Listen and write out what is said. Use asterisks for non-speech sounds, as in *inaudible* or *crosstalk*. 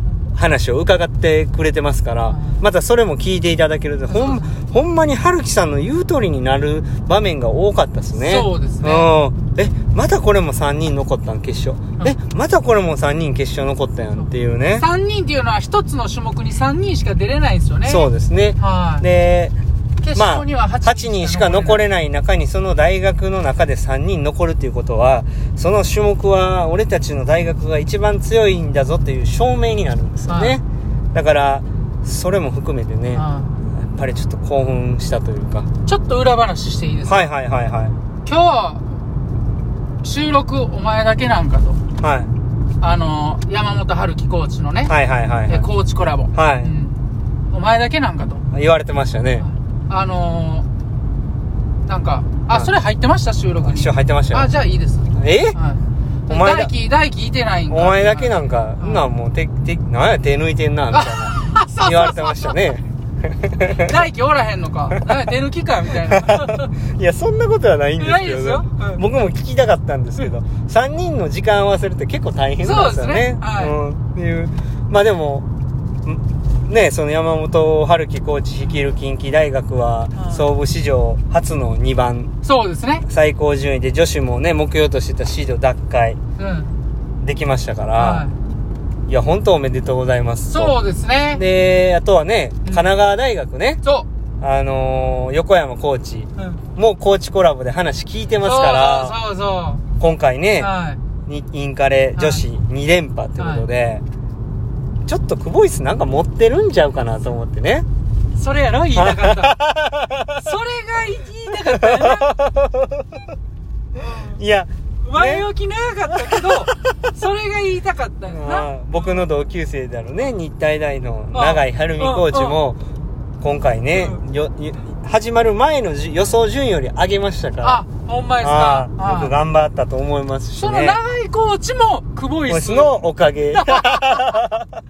話を伺ってくれてますから、またそれも聞いていただけると、ほん、ほんまに春樹さんの言う通りになる場面が多かったですね。そうですねうん。え、またこれも3人残ったん決勝。うんえ、またこれも3人決勝残ったやんっていうね。 3人っていうのは1つの種目に3人しか出れないんですよねそうですね。はいで、決まあ、勝には8人しか残れない中に、その大学の中で3人残るということは、その種目は俺たちの大学が一番強いんだぞっていう証明になるんですよはねい。だから、それも含めてね、やはっぱりちょっと興奮したというか。いちょっと裏話していいですか、はいはいはいはい。今日収録お前だけなんかとはい。あの山本春樹コーチのね、はいはいはいえはコーチコラボ、はいうんお前だけなんかとい。言われてましたね。あのーなんかあ、はいそれ入ってました収録に一緒入ってましたあよ。じゃあいいです、はい、え *laughs* お前だ大輝大輝いてないんかお前だけなんか、うんなんもう、て、て、なんや手抜いてんな、みたいな。あ *laughs* そう言われそてましたね。う大輝おらへんのかなんか手抜きかみた *laughs* いないや、そんなことはないんですないけですどよねう。ん僕も聞きたかったんですけど、3人の時間合わせるって結構大変なんですよそうですねね。はいうん。っていう。まあでも、んね、その山本春樹コーチ率いる近畿大学はう、ん総武史上初の2番、そうですね最高順位で女子もね、目標としてたシード奪回うんできましたから、はいいや、本当おめでとうございます。そうですねで、あとはね、ん神奈川大学ね、そあのー横山コーチ、う、うん、もうコーチコラボで話聞いてますから、そうそうそう今回そうね、はいにインカレ女子2連覇ということで、ちょっとクボイスなんか持ってるんちゃうかなと思ってね。 *laughs* それやろ言いたかったそれが言いたかったよないや、前置き長かったけど *laughs* それが言いたかったよなまあ僕の同級生だろうね、日体大の永井晴美コーチも、今回ね、よよ始まる前のじ予想順位より上げましたからあ。ほんまですあかあよく頑張ったと思いますしそのね。長いコーチも久保クボイス石のおか *laughs* げ。コ